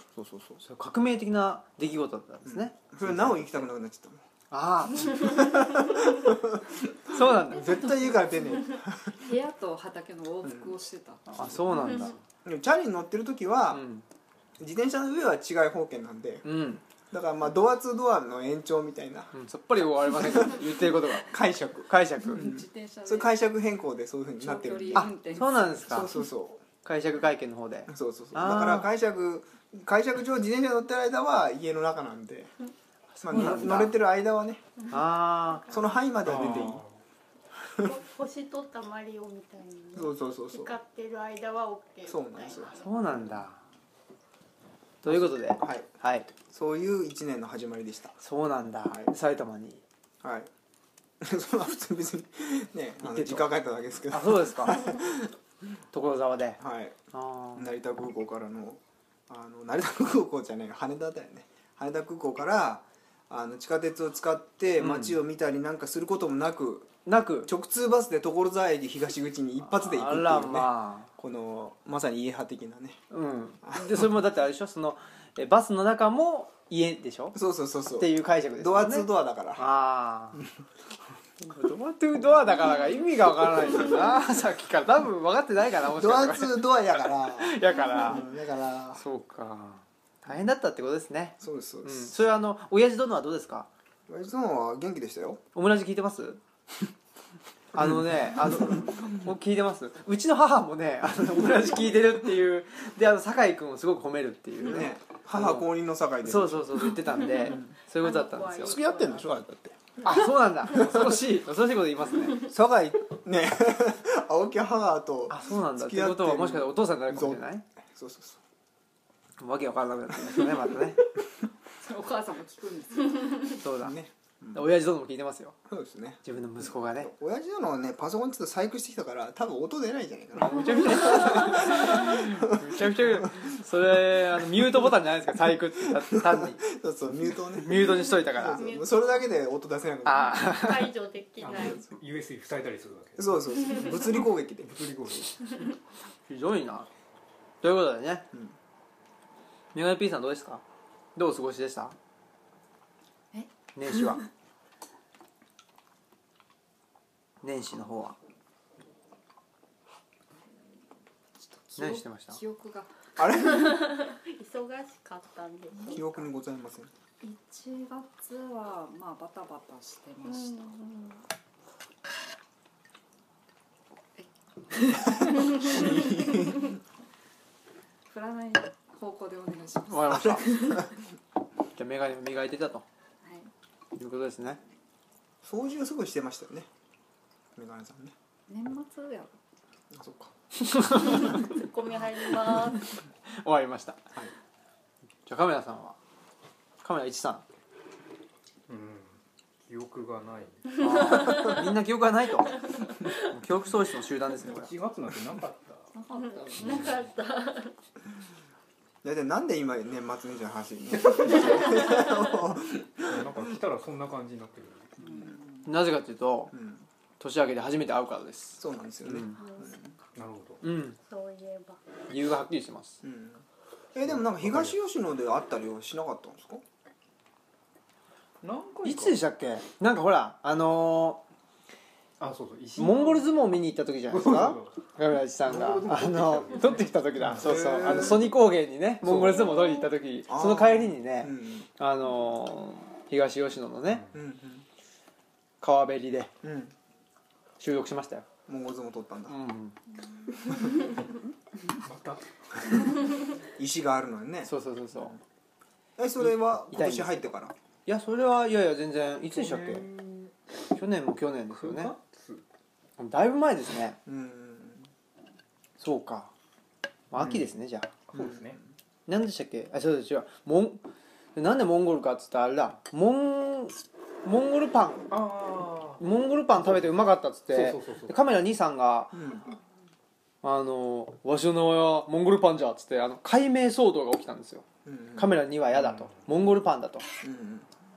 そうそうそうそれ革命的な出来事だったんですね、それなお行きたくなくなっちゃったもんああそうなんだ絶対家から出ね部屋と畑の往復をしてた、 あそうなんだえでもチャリに乗ってる時はう、ん自転車の上は違い方圏なんでうん、だからまあドアツードアの延長みたいなうん、さっぱり終わりませんけど言ってることが解釈 解釈、自転車でそれ解釈変更でそういうふうになってるんで長距あ離運転そうなんですかそうそうそう解釈会見の方でそうそうそうあーだから解釈解釈上自転車乗ってる間は家の中なんで、まあ、うなのんだ乗れてる間はねああその範囲までは出ていいあ星取ったマリオみたいにそうそうそうそう使ってる間はオッケー。そうなんですよそうなんだということではいはいそういう1年の始まりでしたそうなんだ、はい埼玉にはい そんな普通に別にねあ行っのてと実家帰っただけですけど あそうですか所沢ではいあー成田空港からのあの成田空港じゃない羽田だよね羽田空港からあの地下鉄を使ってうん街を見たりなんかすることもなく、なく直通バスで所沢駅東口に一発で行くっていうねあらまこのまさに家派的なねあうんでそれもだってあれでしょそのえバスの中も家でしょそうそうそうそうっていう解釈ですドよアねツードアだからああドアトゥドアだからが意味がわからないんだよ なさっきから多分分かってないかなもしドかしアツたらードアやからやから うんだからそうか大変だったってことですねそうですそううでんす、それはあの親父殿はどうですか親父のは元気でしたよオムラジ聞いてますあのねあの僕聞いてますうちの母もねあのオムラジ聞いてるっていうであの酒井君をすごく褒めるっていうねね母公認の境でそうそうそう言ってたんでそういうことだったんですよう付き合ってんでしょあれだってあそうなんだ恐ろしい恐ろしいこと言いますね酒井 ね青木母とあそうなんだって付き合こってとるはもしかしたらお父さんになるかもしれないそうそうそうわけわからなくなってきましたねまたねそれお母さんも聞くんですよそうだね親父ども聞いてますよそうですね自分の息子がね親父のねパソコンちょっと細工してきたから多分音出ないんじゃないか なむちゃくちゃむちゃくちゃそれあのミュートボタンじゃないですか細工って単にそうそうミュートをねミュートにしといたからそうそうそれだけで音出せなくなああ解除できあなのい USB 塞いだりするわけるそうそうそう物理攻撃で物理攻撃ひどいなということでね、うんメガネ P さんどうですかどうお過ごしでしたえ年始は年始の方は記憶何してました記憶があれ忙しかったんです記憶にございません1月はまあバタバタしてました、 振 らない方向でお願いします、はわか りましたじゃあメガネを磨いてたということですね掃除をすぐしてましたよねメガネさんねい、年末やあそっかツッコミ入ります終わりました、いじゃあカメラさんはカメラ1さんうん記憶がない みんな記憶がないともう記憶喪失の集団ですねこれ1月なんてなかった なかったなかった大体なんで今年末年始の話に なんか来たらそんな感じになってるなぜかというとうん年明けで初めて会うからですそうなんですよねなるほうどんそういえば理由がはっきりしてますうんえでもなんか東吉野で会ったりはしなかったんですか何回かいつでしたっけなんかほらあのあそうそう石ー、モンゴル相撲見に行った時じゃない ですかそうそうガブラジさんがモンゴルあ相の撲取ってきた時だそうそへうーあのソニ高原にねそうモンゴル相撲取りに行った時あーその帰りにうねんあのー、東吉野のねうん川べりでうんうん収録しましたよ、モンゴル相撲取ったんだうん、また石があるのにねそうそうそうそうえそれは今痛いんです年入ってからいやそれはいやいや全然いつでしたっ去け年去年も去年ですよ九ね月だいぶ前ですねうんそうか、まあ、秋ですね、じゃあそうですね何でしたっけあそうです違うモンなんでモンゴルかっつったらあれだモンモンゴルパンあモンゴルパン食べてうまかったっつっあてそうそうそうでそうカメラ兄さんがうんうん「あのわしの名前はモンゴルパンじゃ」っつってあの解明騒動が起きたんですようんカメラには嫌だと、モンゴルパンだとうんうん